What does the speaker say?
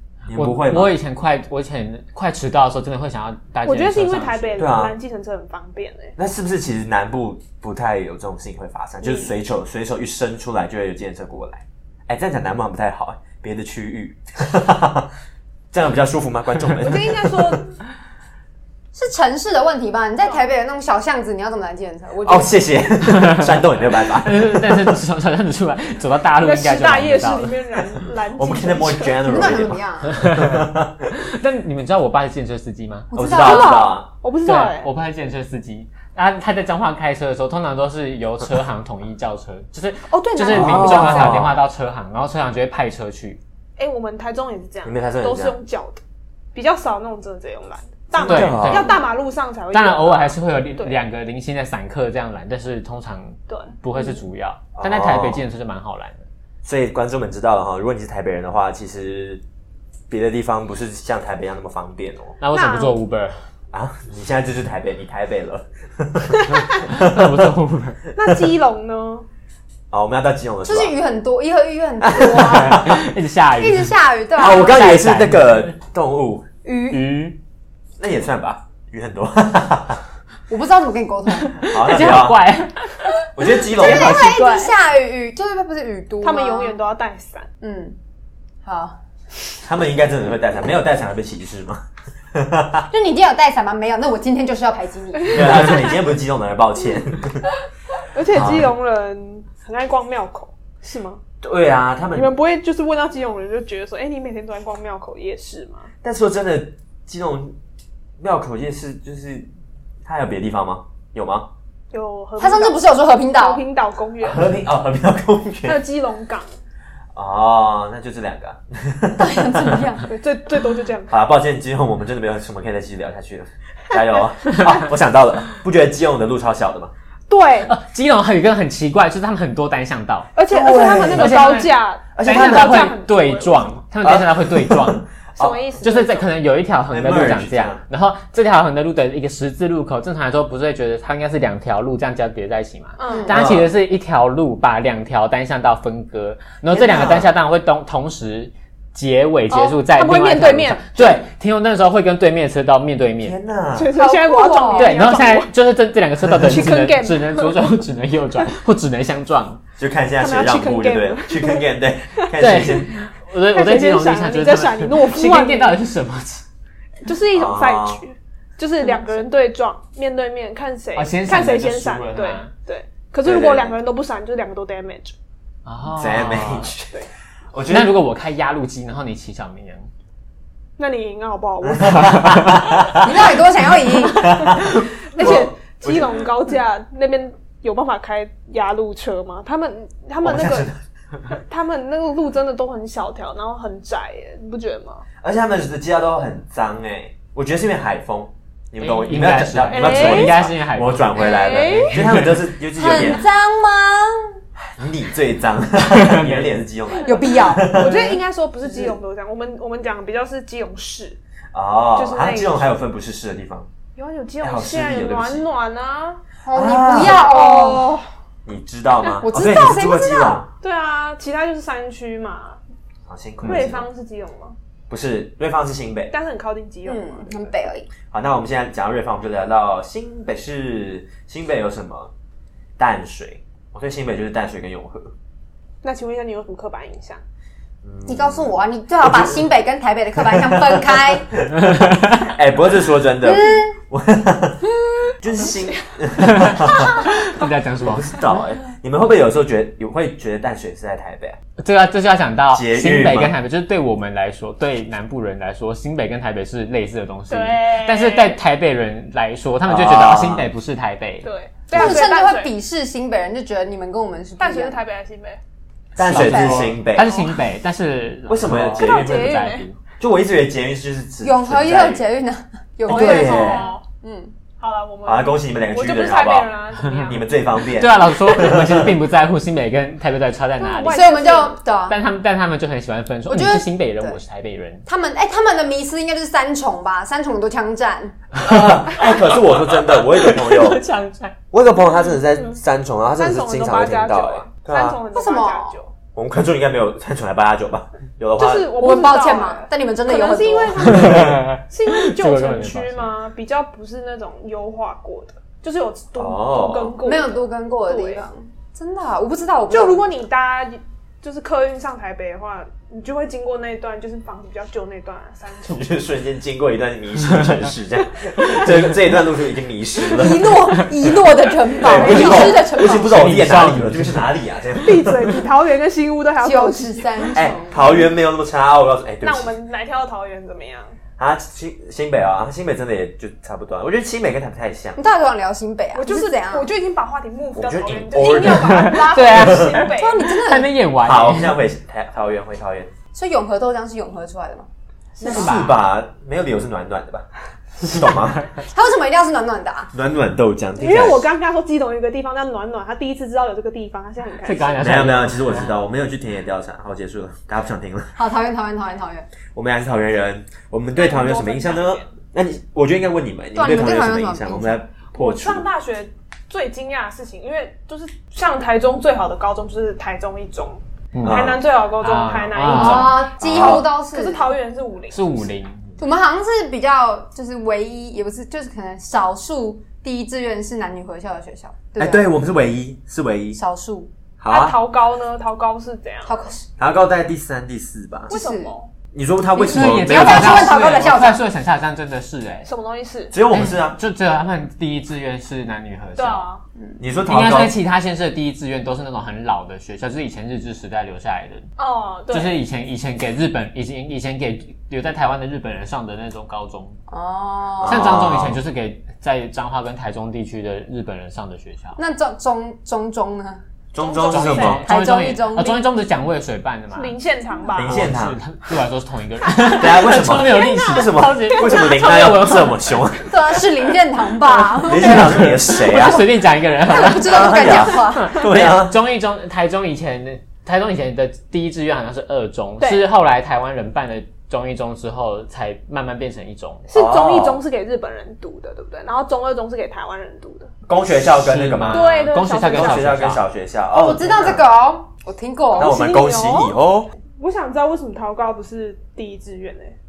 你们我不会吗我？以前快，我以前快迟到的时候，真的会想要搭。我觉得是因为台北对啊拦计程车很方便哎。那是不是其实南部不太有这种事情会发生？就是随手随手一伸出来就会有建车过来。哎、这样讲南部好像不太好、欸，别的区域 这样比较舒服吗？观众们我觉，得应该说，是城市的问题吧？你在台北的那种小巷子，你要怎么来计程车？我觉哦，得谢谢， 山东也没有办法。 但是，但是小小巷子出来走到大陆在应该十就大拦夜不市到里了。面 拦拦我们计可以程 more 车，你 general 们一那点怎么吧。样？ 但你们知道我爸是建车司机吗？我我知知道，道我知道啊。我不知道哎。我爸是建车司机。啊，他在彰化开车的时候，通常都是由车行统一叫车， 就是哦，啊对，就是南民部众这样会打电话到车行，然后车行就会派车去。哎，我们台中也是这样，你们台中也是都这是样用叫的，比较少那种真的直接用拦。大对马哦要对，大马路上才会有啊，当然偶尔还是会有两对两个零星的散客这样拦，但是通常对。不会是主要。嗯但在台北建车就蛮好拦的。所以观众们知道了哈，如果你是台北人的话，其实别的地方不是像台北一样那么方便哦。那为什么不做 Uber？ 啊，你现在就是台北，你台北了。那不做 Uber？ 那基隆呢？哦，我们要到基隆的时就候是雨很多，一和雨很多啊，一直下雨，一直下雨，对吧、啊，我刚刚也是那个动物，雨，雨，那也算吧，鱼很多。 好，我不知道怎么跟你沟通，而那不且好要。怪， 我觉得基隆这个因好为奇怪一直下雨，雨就是不是雨都吗，他们永远都要带伞。嗯，好，他们应该真的会带伞，没有带伞会被歧视吗？就你今天有带伞吗？没有，那我今天就是要排挤 你。没有，啊他说你今天不是基隆人，抱歉。而且基隆人很爱逛庙口，是吗？对啊，他你们。们不会就是问到基隆人就觉得说，哎、你每天都在逛庙口夜市吗？但说真的，基隆庙口夜市就是，它还有别的地方吗？有吗？有和平岛他上次不是有说和平岛和？平岛公园，啊和平哦，和平岛公还有园基隆港，哦，那就这两个。到底想怎么 样？对，最最多就这样。好了，抱歉，基隆我们真的没有什么可以再继续聊下去了，加油 哦！哦我想到了，不觉得基隆的路超小的吗？对，基隆还有一个很奇怪，就是他们很多单向道，而且而且他们那个高架，而且单他向们啊道高架会很多对，撞，他们单向道会对撞，什么意思？ 就是在可能有一条横的路长这样 Merge，然后这条横的路的一个十字路口，正常来说不是会觉得它应该是两条路这样交叠在一起嘛？嗯，但它其实是一条路把两条单向道分割，然后这两个单向道会嗯同同时结尾结束在哦它不会另外一条面对路上面对，停红灯的时候会跟对面的车道面对面。天哪！所以说现在我要撞你，对，你然要后现撞在我就是这这两个车道的 人只 Chicken game 能只能左转，只能右转，或只能相撞。就看现在谁他们要让步 chicken 就对了 game ，chicken game 对，看谁先。我对我看谁对这先种立闪啊场你就是在他闪，们你懦 夫新啊店！到底是什么？就是一哦种赛局，就是两个人对撞，面对面看谁啊先闪看谁的就先闪输了，对嘛对。可是如对对果对两个人都不闪，就是两个都 damage。哦 damage，对我觉那如得果我开压路机，然后你骑小绵羊，那你赢了啊好不 好？我你到底多想要赢？而且基隆高架那边有办法开压路车吗？他们他我们哦那哦好像个真的他们那个路真的都很小条，然后很窄耶，你不觉得吗？而且他们的街道都很脏哎，我觉得是因为海风。你们懂我，应你们要哎应该是讲，你们要指我立哎场应该是因为海风我转回来哎了，因为他们都是，尤其有点很脏吗？你最脏，你的脸是基隆来的有必要？我觉得应该说不是基隆都这样，我们我们讲比较是基隆市，哦就是。那啊，一基隆还有分不是市的地方，有啊有基哎隆好市势啊，利哦有对不起暖暖啊，哦，你不要哦。哦，你知道吗？我哦知对道你是住过谁不基知隆，道对啊，其他就是山区嘛。好辛苦了。瑞基隆芳是基隆吗？不是瑞芳是新北。但是很靠近基隆嘛。嗯，很北而已。好，那我们现在讲到瑞芳，我们就聊到新北市。新北有什么？淡水，我对新北就是淡水跟永和。那请问一下，你有什么刻板印象？你告诉我啊，你最好把新北跟台北的刻板印象分 开。哎、不过这说真的，我 就是新到底在讲什么不？知道哎、你们会不会有时候觉得有会觉得淡水是在台北啊？ 这个这就要 讲到节育新北吗跟台北，就是对我们来说，对南部人来说，新北跟台北是类似的东西对。但是对台北人来说，他们就觉得啊哦，新北不是台北。对，啊他们甚至会淡水鄙视新北人，就觉得你们跟我们是不一淡样水是台北还是新北？淡水是新北啊它，是新北，但是 为什么捷运会欸运不不在在意意？就我一直以为捷运就是指永和也有。捷运啊，永和对也耶有。哦，嗯，好了，我们好了，恭喜你们两个我区就域不是人好台不北人好？啊，怎么样？ 你们最方便。对啊，老实说，我们其实并不在乎新北跟台北到底差 在哪里哦对。所以我们就对啊。但他们但他们就很喜欢分说，我我觉觉得得是新北人，对我是台北人。他们哎、他们的迷思应该就是三重吧，三重很多枪战，哎、可是我说真的，我有一个朋 友，想 想我有一个朋友，他真的在三重，然啊后他三真的重是经很多常八会听加九到、啊，哎、对三啊，重很多为什么八加九，我们观众应该没有三重来八加九吧？有的话，就是我我不很知道抱歉嘛哎。但你们真的可有能很是因为多，他们 是因为旧城区吗？比较不是那种优化过的，就是有都哦都跟过，没有。都跟过的地方，真的啊、我不知道。我不知道就如果你搭就是客运上台北的话，你就会经过那一段，就是房子比较旧那段啊，三重。就是瞬间经过一段迷失的城市，这样，这这一段路就已经迷失了。一 诺一诺的城堡，对，我已遗经不失知的道，城我已经堡不知道我自己在哪里了，这个是哪里啊？这样。闭嘴，比桃园跟新屋都还要就高是级。三重。哎、桃园没有那么差，我告诉哎、对那不我起们来跳到桃园怎么样？啊，新新北啊，新北真的也就差不多、啊。我觉得新北跟台北太像，嗯你到底多想聊新北啊？我就你是怎样？我就已经把话题 move 到桃园，我觉得就硬要把它拉回对啊新北。哇，你真的还很，没演完。好，我们现在回台桃园，回桃园，所以永和豆浆是永和出来的吗？是吧？没有理由是暖暖的吧？懂吗？它为什么一定要是暖暖的、啊？ 暖暖豆浆，因为我刚刚说基隆有一个地方叫暖暖，他第一次知道有这个地方，他现在很开这心。刚刚没有没有，其实我知 道，我没有去田野调查。好，结束了，大家不想听了。好，桃园，桃园，桃园，桃园。我们还是桃园人，我们对桃园有什么印象呢？那你，我觉得应该问你们，你们对对啊你们桃园对有桃什园么有印什么象？印我们来破啊我除。上大学最惊讶的事情，因为就是像台中最好的高中就是台中一中，嗯台南最好的高中啊台南啊一中，哦，几乎都是。可是桃园是五零，是五零，哦我们好像是比较就是唯一，也不是就是可能少数第一志愿是男女合校的学校，对哎，不对？对我们是唯一，是唯一。少数。好那啊，桃高呢？桃高是怎样？好可惜，然后高在第三、第四吧。为什是么？你说他为什么也没只有哦有不要想去象问是桃高的校长我快速的想象，好像真的是哎，什么东西是？只有我们是啊？就只有他们第一志愿是男女合对校。啊，你说应桃该高说，其他县市的第一志愿都是那种很老的学校，就是以前日治时代留下来的，哦，对，就是以前以前给日本，以前以前给留在台湾的日本人上的那种高中，哦。像彰中以前就是给在彰化跟台中地区的日本人上的学校。那中中中中呢？ 中中是什中么中？台中一一中啊，中一中不是蒋渭水办的吗？林献堂吧？林献堂是他对我来说是同一个人。等下啊为什超么没？有历史，为什超级 么？为什么林超娜没有要文化这么凶？对啊，是林建堂吧？林县长是你的谁 我啊 就？随便讲一个人好了。不知道不敢讲话。对啊，中一中台中以前的台中以前的第一志愿好像是二中，对是后来台湾人办的中一中之后才慢慢变成一中。是哦中一中是给日本人读的，对不对？然后中二中是给台湾人读的。公学校跟那个吗？是对对公学校跟公小学校跟校。小学校。哦，我知道这个。哦，我听那过。我们恭喜你哦！我想知道为什么桃高不是第一志愿呢、